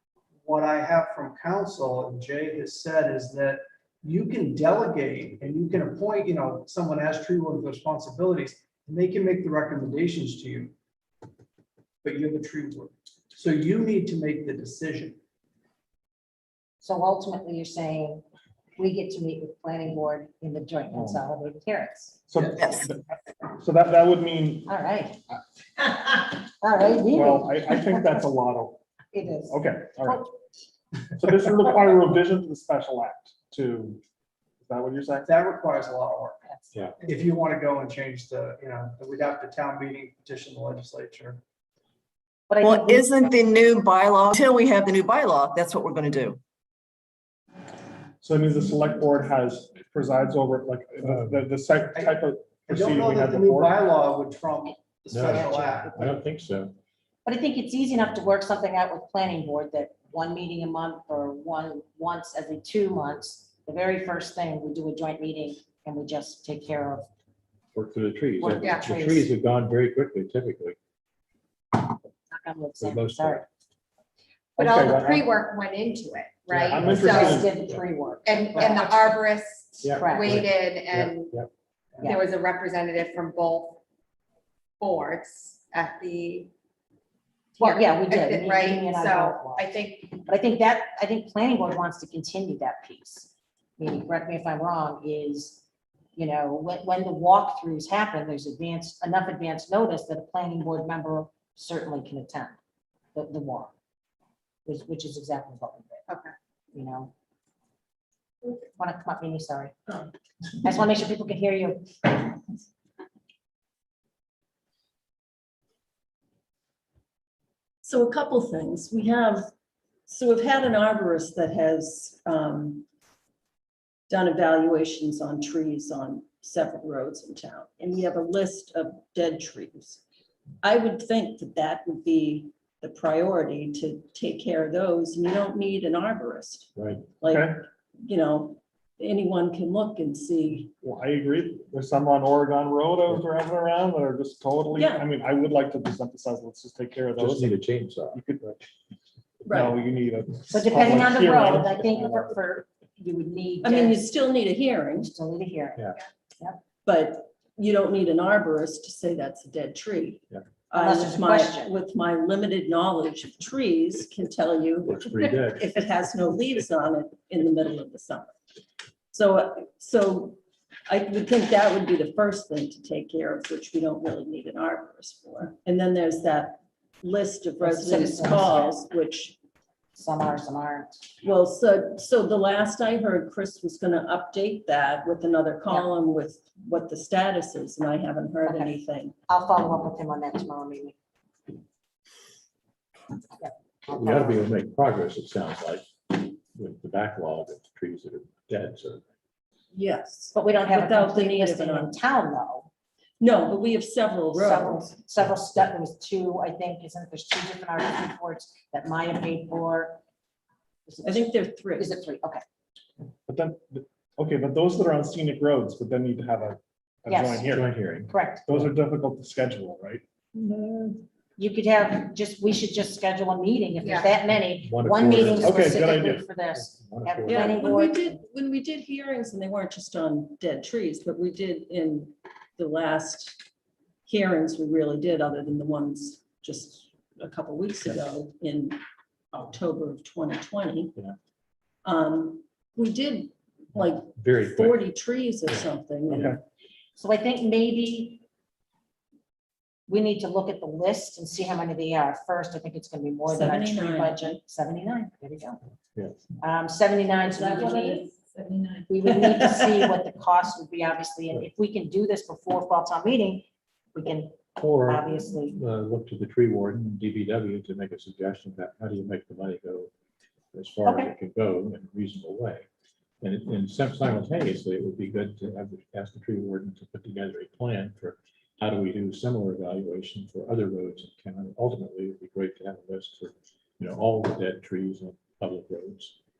what I have from council, and Jay has said, is that you can delegate and you can appoint, you know, someone as tree warden's responsibilities, and they can make the recommendations to you. But you're the tree warden, so you need to make the decision. So ultimately, you're saying we get to meet with the planning board in the joint Oh. consolidated hearings. So, Yes. so that, that would mean, All right. All right, well, deal. I, I think that's a lot of, It is. okay, all right. So this would require revision to the special act to, is that what you're saying? That requires a lot of work. That's- If you want to go and change the, you know, we'd have to town meeting petition the legislature. But I Well, think, we- isn't the new bylaw, until we have the new bylaw, that's what we're going to do. So it means the select board has, presides over like the, the- the site type of I don't proceeding know we that had the new before. bylaw would trump the No. special act. I don't think so. but I think it's easy enough to work something out with planning board that one meeting a month or one, once every two months, the very first thing, we do a joint meeting and we just take care of. Work through the trees. Work The through the trees. trees have gone very quickly typically. knock on wood, For the Sam, most sorry. But Okay, all well, the I'm- pre-work went into it, right? I'm So- You guys interested did the tree work. And, and the arborist Yeah, Correct. waited Yeah, and yeah. there was a representative from both boards at the. Well, yeah, we I did. think, We- we Right, and I both so were. I think, But I think that, I think planning board wants to continue that piece. Maybe, correct me if I'm wrong, is, you know, when, when the walkthroughs happen, there's advance, enough advance notice that a planning board member certainly can attend the, the walk. Which, which is exactly what we did. Okay. You know? Want to come up, Mimi, sorry. I Oh. just want to make sure people can hear you. So a couple things. We have, so we've had an arborist that has um, done evaluations on trees on several roads in town, and we have a list of dead trees. I would think that that would be the priority to take care of those, and you don't need an arborist. Right. Like, Okay. you know, anyone can look and see. Well, I agree. There's some on Oregon Road I was driving around that are just totally, Yeah. I mean, I would like to just emphasize, let's just take care of Just those. need a chainsaw. You could, no, you need a. So depending on the public road, hearing. I think for, for- you would need. I mean, you to- still need a hearing, Still need to hear. but you don't need an arborist to say that's a dead tree. Yeah. I, Unless there's with a my, question. with my limited knowledge of trees, can tell you Looks pretty dead. if it has no leaves on it in the middle of the summer. So, uh, so I would think that would be the first thing to take care of, which we don't really need an arborist for. And then there's that list of residents' Citizens. calls, which Some are, some aren't. well, so, so the last I heard, Chris was gonna update that with another column with what the status is, and I haven't heard Okay. anything. I'll follow up with him on that tomorrow meeting. Yep, I'll We ought to be follow able to make progress, it sounds like, with the backlog of trees that are dead, so. Yes. up. But we don't have a Without the complete need of listing an in arm. town, though. No, but we have several Several, roads. several stuff, there was two, I think, isn't, it? there's two different article reports that Maya paid for. Is I it- think there are three. Is it three? Okay, But then, okay, but those that are on scenic roads, but then need to have a, a Yes. joint hearing. Joint hearing. correct. Those are difficult to schedule, right? Mm-hmm. You could have, just, we should just schedule a meeting if Yeah. there's that many. One One accord. meeting Okay, good specifically idea. for this. One Yeah. accord. Yeah, planning when we board. did, when we did hearings, and they weren't just on dead trees, but we did in the last hearings, we really did, other than the ones just a couple weeks ago in October of twenty twenty. Yeah. Um, we did like Very quick. forty trees or something. Okay. So I think maybe we need to look at the list and see how many they are first. I think it's gonna be more than our tree 79. budget. Seventy-nine, there we go. Yeah. Um, seventy-nine, Is so that we what would it need, we would need to see what the cost would be, obviously, and if we can do this before fall town meeting, we can Or uh, obviously, look to the tree warden, DBW, to make a suggestion about how do you make the money go as far as it could go in a reasonable way. And it- and sim- simultaneously, it would be good to have, the- ask the tree warden to put together a plan for how do we do similar evaluation for other roads in town. Ultimately, it'd be great to have a list for, you know, all the dead trees on public roads,